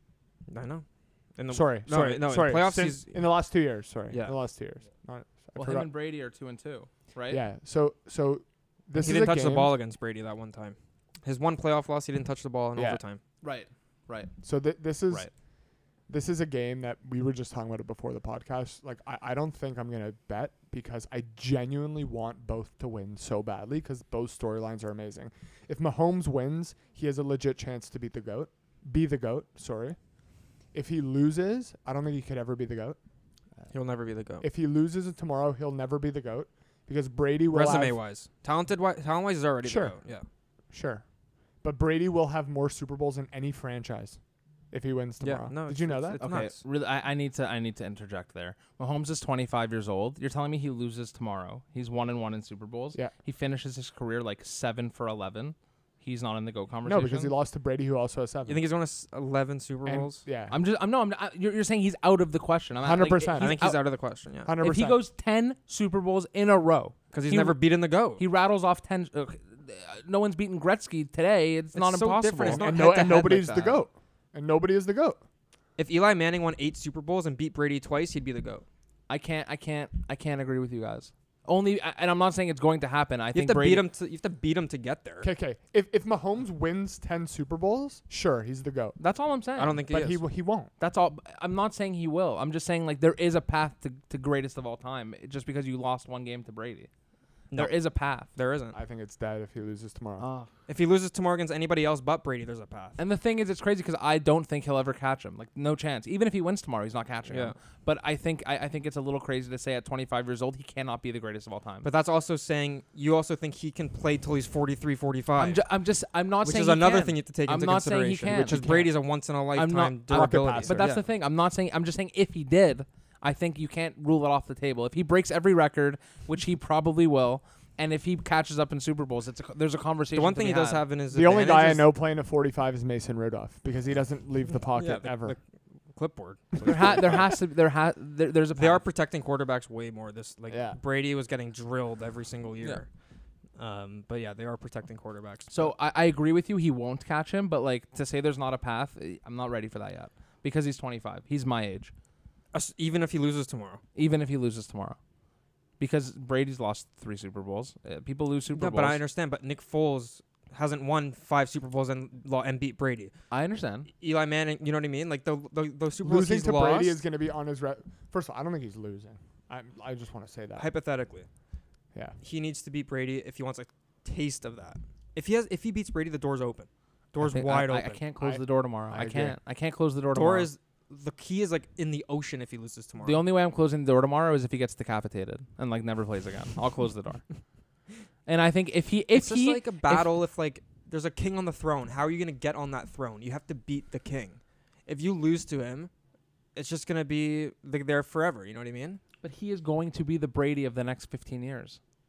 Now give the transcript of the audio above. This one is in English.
I know. In the- sorry, no, sorry, no, in sorry. playoffs, Since- he's- in the last two years. Sorry, Yeah. in the last two years. Not, I Well, him forgot. and Brady are two and two, right? yeah. So so this he is didn't a touch the game- ball against Brady that one time. His one playoff loss, he didn't touch the ball in Yeah. overtime. Right. Right. So th- this is Right. this is a game that we were just talking about it before the podcast. Like I, I don't think I'm gonna bet because I genuinely want both to win so badly because both storylines are amazing. If Mahomes wins, he has a legit chance to beat the goat. Be the goat. Sorry. If he loses, I don't think he could ever be the goat. He'll never be the goat. If he loses it tomorrow, he'll never be the goat because Brady will Resume have, wise, talented, wi- talent wise, is already Sure. the goat. Yeah. sure, but Brady will have more Super Bowls than any franchise if he wins Yeah, tomorrow. no, Did it's- you know it's- that? it's- Okay, nuts. really, I, I need to I need to interject there. Mahomes is 25 years old. You're telling me he loses tomorrow. He's one and one in Super Bowls. Yeah. He finishes his career like seven for 11. he's not in the goat conversation. No, because he lost to Brady, who also has seven. You think he's won us eleven Super And- Bowls? Yeah, I'm just. I'm no. I'm. Not, I- you're, you're saying he's out of the question. I'm not- like, 100%. I he's think he's out of the question. Yeah, hundred If he percent. goes ten Super Bowls in a row, because he's he- never beaten the goat. he rattles off ten. Uh, no one's beaten Gretzky today. It's, It's not so impossible. different. It's not and, head no, to and head nobody's like the that. goat, and nobody is the goat. If Eli Manning won eight Super Bowls and beat Brady twice, he'd be the goat. I can't. I can't. I can't agree with you guys. Only, and I'm not saying it's going to happen. I You think have to Brady. beat him. To, you have to beat him to get there. Okay, okay. If if Mahomes wins ten Super Bowls, sure, he's the goat. That's all I'm saying. I don't think he but is. he w- he won't. That's all. I'm not saying he will. I'm just saying like there is a path to, to greatest of all time. it- Just because you lost one game to Brady, No. there is a path. there isn't. I think it's dead if he loses tomorrow. If he loses to Morgan's anybody else but Brady, there's a path. And the thing is, it's crazy because I don't think he'll ever catch him. Like no chance. Even if he wins tomorrow, he's not catching Yeah. him. But I think I, I think it's a little crazy to say at 25 years old he cannot be the greatest of all time. But that's also saying you also think he can play till he's 43, 45. I'm, ju- I'm just I'm not which saying is he another can. thing you have to take I'm into not saying he consideration, can. which is He Brady's a once in a I'm lifetime not- I'm- durability. passer. But that's Yeah. the thing. I'm not saying. I'm just saying if he did, I think you can't rule it off the table. If he breaks every record, which he probably will, and if he catches up in Super Bowls, it's a, there's a conversation. The one to thing be he does had. have in his the only advantage guy I is know playing at 45 is Mason Rudolph because he doesn't leave the pocket Yeah, the- ever. the clipboard. There, ha- there has to. There ha- there, There's a. they are path. protecting quarterbacks way more. This like Yeah. Brady was getting drilled every single year. Um, but yeah, they are protecting quarterbacks. So I, I agree with you. He won't catch him, but like to say there's not a path, eh, I'm not ready for that yet because he's 25. He's my age. Us- Uh, even if he loses tomorrow, Even if he loses tomorrow, because Brady's lost three Super Bowls. Uh, people lose Super Yeah, Bowls. but I understand. But Nick Foles hasn't won five Super Bowls and lo- and beat Brady. I understand. Eli Manning, you know what I mean? Like the the, the Super Bowls losing he's to lost. Brady is going to be on his re- first of all. I don't think he's losing. I I just want to say that. hypothetically, yeah, he needs to beat Brady if he wants a taste of that. If he has, if he beats Brady, the door's open. Door's I think- I- wide I, open. I can't close I- the door tomorrow. I I, agree. can't. I can't close the door Door tomorrow. is the key is like in the ocean if he loses tomorrow. The only way I'm closing the door tomorrow is if he gets decapitated and like never plays again. I'll close the door. And I think if he if it's he just like a battle if, like there's a king on the throne. How are you gonna get on that throne? You have to beat the king. If you lose to him, it's just gonna be like there forever. You know what I mean? but he is going to be the Brady of the next 15 years.